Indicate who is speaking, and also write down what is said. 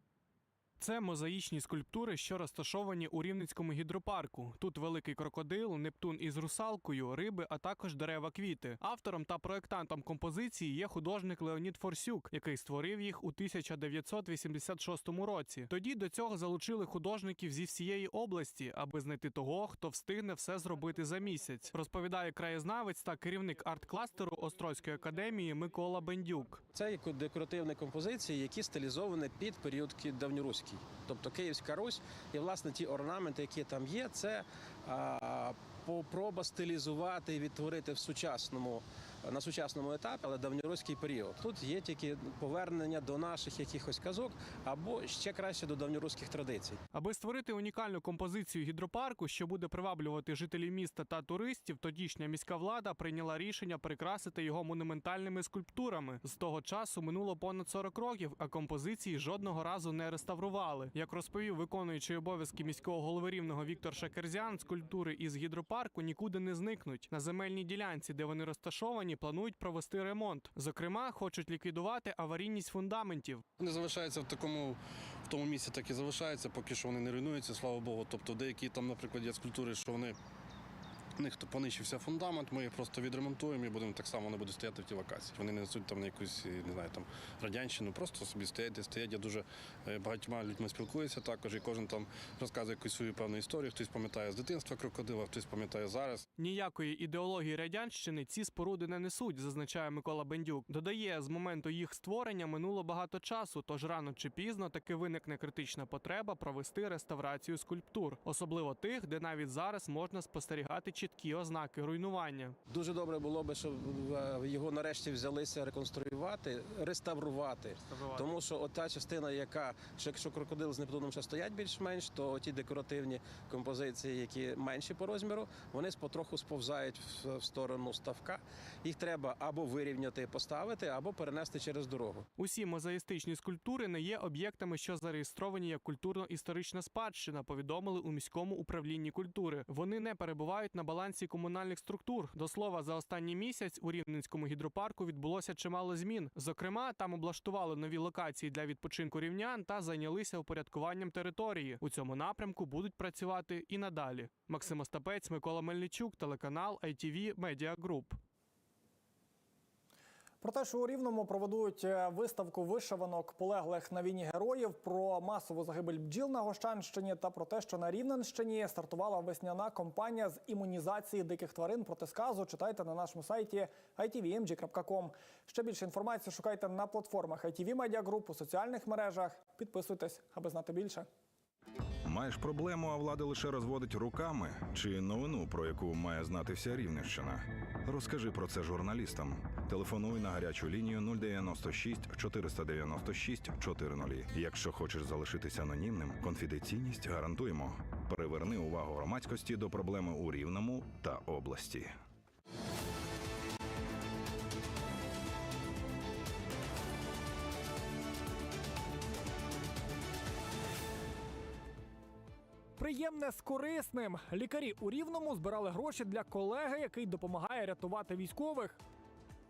Speaker 1: Це мозаїчні скульптури, що розташовані у Рівненському гідропарку. Тут великий крокодил, Нептун із русалкою, риби, а також дерева квіти. Автором та проєктантом композиції є художник Леонід Форсюк, який створив їх у 1986 році. Тоді до цього залучили художників зі всієї області, аби знайти того, хто встигне все зробити за місяць. Розповідає краєзнавець та керівник арт-кластеру Острозької академії Микола Бендюк.
Speaker 2: Це декоративні композиції, які стилізовані під період ки- давньоруський. Тобто Київська Русь, і власне ті орнаменти, які там є, це а, проба стилізувати і відтворити в сучасному на сучасному етапі, але давньоруський період. Тут є тільки повернення до наших якихось казок або ще краще до давньоруських традицій.
Speaker 1: Аби створити унікальну композицію гідропарку, що буде приваблювати жителів міста та туристів, тодішня міська влада прийняла рішення прикрасити його монументальними скульптурами. З того часу минуло понад 40 років, а композиції жодного разу не реставрували. Як розповів виконуючий обов'язки міського голови рівного Віктор Шакерзян, скульптури із гідропарку нікуди не зникнуть. На земельній ділянці, де вони розташовані, планують провести ремонт. Зокрема, хочуть ліквідувати аварійність фундаментів.
Speaker 3: Вони залишаються в такому в тому місці, так і залишаються, поки що вони не руйнуються, слава Богу. Тобто деякі там, наприклад, є скульптури, що вони в них то понищився фундамент, ми їх просто відремонтуємо і будемо так само вони будуть стояти в тій локації. Вони не несуть там на якусь, не знаю, там радянщину, просто собі стоять, стоять. Я дуже е, багатьма людьми спілкуюся також, і кожен там розказує якусь свою певну історію. Хтось пам'ятає з дитинства крокодила, хтось пам'ятає зараз.
Speaker 1: Ніякої ідеології радянщини ці споруди не несуть, зазначає Микола Бендюк. Додає, з моменту їх створення минуло багато часу, тож рано чи пізно таки виникне критична потреба провести реставрацію скульптур, особливо тих, де навіть зараз можна спостерігати чіткі ознаки руйнування.
Speaker 2: Дуже добре було би, щоб е, його нарешті взялися реконструювати, реставрувати. Тому що от та частина, яка що якщо крокодил з Нептуном ще стоять більш-менш, то ті декоративні композиції, які менші по розміру, вони потроху сповзають в сторону ставка. Їх треба або вирівняти, поставити, або перенести через дорогу.
Speaker 1: Усі мозаїстичні скульптури не є об'єктами, що зареєстровані як культурно-історична спадщина. Повідомили у міському управлінні культури. Вони не перебувають на балансі комунальних структур. До слова, за останній місяць у Рівненському гідропарку відбулося чимало змін. Зокрема, там облаштували нові локації для відпочинку рівнян та зайнялися упорядкуванням території. У цьому напрямку будуть працювати і надалі. Максим Остапець, Микола Мельничук, телеканал ITV Media Group.
Speaker 4: Про те, що у Рівному проведуть е, виставку вишиванок полеглих на війні героїв, про масову загибель бджіл на Гощанщині та про те, що на Рівненщині стартувала весняна кампанія з імунізації диких тварин проти сказу. Читайте на нашому сайті itvmg.com. Ще більше інформації шукайте на платформах ITV Media Group, у соціальних мережах. Підписуйтесь, аби знати більше.
Speaker 5: Маєш проблему, а влада лише розводить руками чи новину, про яку має знати вся Рівненщина? Розкажи про це журналістам. Телефонуй на гарячу лінію 096 496 400. Якщо хочеш залишитися анонімним, конфіденційність гарантуємо. Приверни увагу громадськості до проблеми у Рівному та області.
Speaker 4: Приємне з корисним. Лікарі у Рівному збирали гроші для колеги, який допомагає рятувати військових.